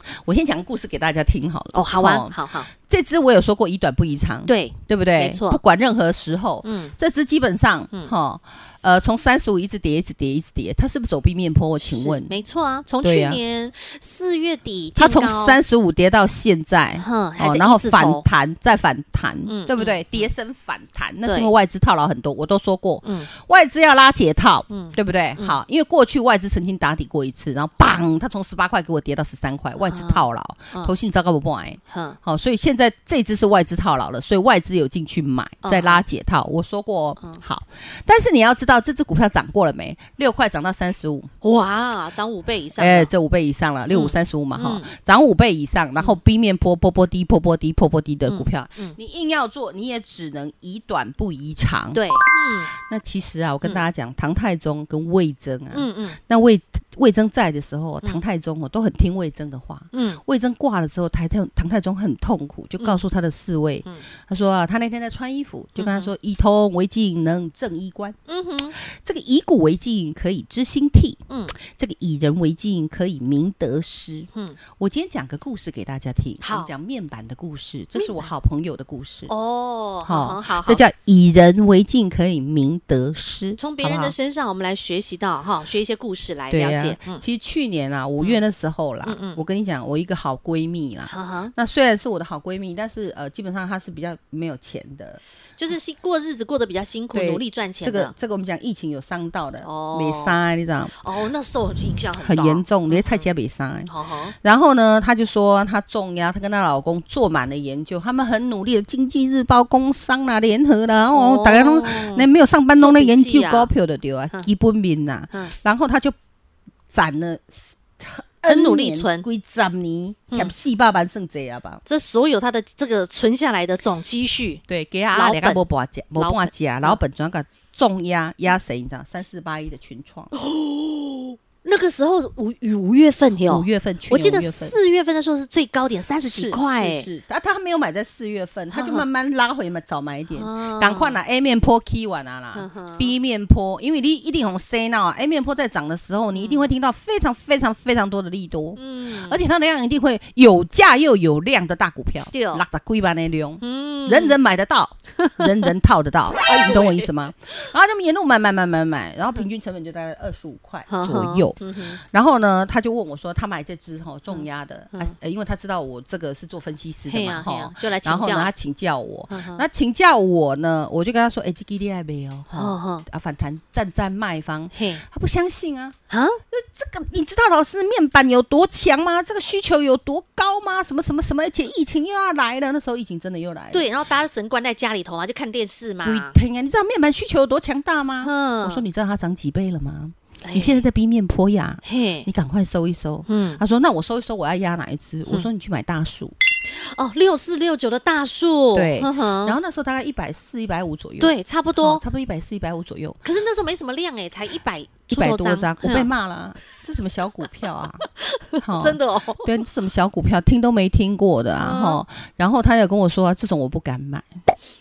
我先讲个故事给大家听好了。哦，好啊，哦好好，这支我有说过宜短不宜长，对，对不对？没错不管任何时候，嗯，这支基本上，嗯哈、呃，从三十五一直跌，一直跌，一直跌，它是不是走避面坡？我请是问，没错啊，从对去呀年四月底见它高，从三十五跌到现在，哼还在哦然后一字反头弹再反弹，嗯对不对？跌升反弹，那对是因为外资套牢很多，我都说过，嗯外资要拉解套，嗯对不对？好，因为过去外资曾经打底过一次，然后砰，它从十八块给我跌到十三啊块，外资套牢，嗯投信糟糕不买。哼，好，所以现在这只是外资套牢了，所以外资有进去买，嗯再拉解套。我说过、啊哦，好，但是你要知道这只股票涨过了没？六块涨到三十五，哇，涨五倍以上了，哎，这五倍以上了，六五三十五嘛嗯哈，涨五倍以上，然后 B 面波波波低波波低波波低的股票嗯嗯，你硬要做，你也只能以短不宜长。，对，嗯那其实啊，我跟大家讲，唐太宗跟魏征啊，嗯嗯那魏魏征在的时候，嗯唐太宗哦都很听魏征的话。嗯，魏征挂了之后，唐太唐太宗很痛苦，就告诉他的侍卫嗯嗯，他说啊，他那天在穿衣服，就跟他说：“以铜为镜，能正衣冠。”嗯哼，这个以古为镜，可以知兴替；嗯嗯，这个以人为镜，可以明得失。嗯嗯，我今天讲个故事给大家听，好我们讲面板的故事，这是我好朋友的故事。哦，好好好好，这叫以人为镜，可以明得失。从别人好不的好身上，我们来学习到哈，学一些故事来对了呀解，嗯，其实去年啊，五月那时候啦，嗯嗯我跟你讲，我一个好闺蜜啦。哈哈，那虽然是我的好闺蜜，但是呃，基本上她是比较没有钱的。就是辛过日子过得比较辛苦，对努力赚钱这个的。这个我们讲疫情有伤到的，哦没杀，你知道，哦，那受影响很很大嗯严。重，连菜鸡也没杀。好好，然后呢，她就说她重压，她跟她老公做满了研究，他们很努力的《经济日报》、工商啦、联合啦，哦，大家都那没有上班都在研做笔究记啊股票的对啊嗯，基本面呐嗯。然后她就攒了很努力存几十年，嗯欠四百万算这啊吧。这所有他的这个存下来的总积蓄，对，给他老阿两个本无半价，无半价，老本嗯转个重压压谁？你知道三四八一的群创，那个时候五五月份有五，月份去年我记得五月份四月份的时候是最高点三十几块，欸是是，是但他没有买在四月份，他就慢慢拉回嘛，早买一点哦，赶快拿 A 面坡 key 完啊嗯啦哼，B 面坡，因为你一定红 C 闹 A 面坡在涨的时候，你一定会听到非常非常非常多的利多，嗯而且它的量一定会有价又有量的大股票，对哦六十几万的量，嗯哎人人买 得到，人人套得到，你懂我意思吗？然后他们沿路买买买买买，然后平均成本就大概二十五块左右。嗯哼然后呢，他就问我说，他买这只哈重压的，嗯啊呃因为他知道我这个是做分析师嘿的呀嘛嘿呀哈，，就来请然后呢，教他。请教我，嗯哼那请教我呢，我就跟他说，哎，这个厉害没有？哦哈哦啊，反弹站在卖方，嘿他不相信啊。啊，这个你知道老师面板有多强吗？这个需求有多高吗？什么什么什么？而且疫情又要来了，那时候疫情真的又来了。对，然后大家只能关在家里头啊，就看电视嘛不。一定啊！你知道面板需求有多强大吗？嗯我说你知道它涨几倍了吗？哎你现在在逼面坡呀，嘿你，赶快收一收。嗯，他说：“那我收一收，我要压哪一只？”我说：“你去买大树。哦，六四六九的大树，对呵呵然后那时候大概一百四、一百五左右，嗯哦，对，差不多。差不多一百四、一百五左右，可是那时候没什么量哎，才一百一百多张，我被嗯骂了啊，这什么小股 票啊？好真的哦，对，什么小股票听都没听过的啊，嗯哈、然后他也跟我说、啊，这种我不敢买。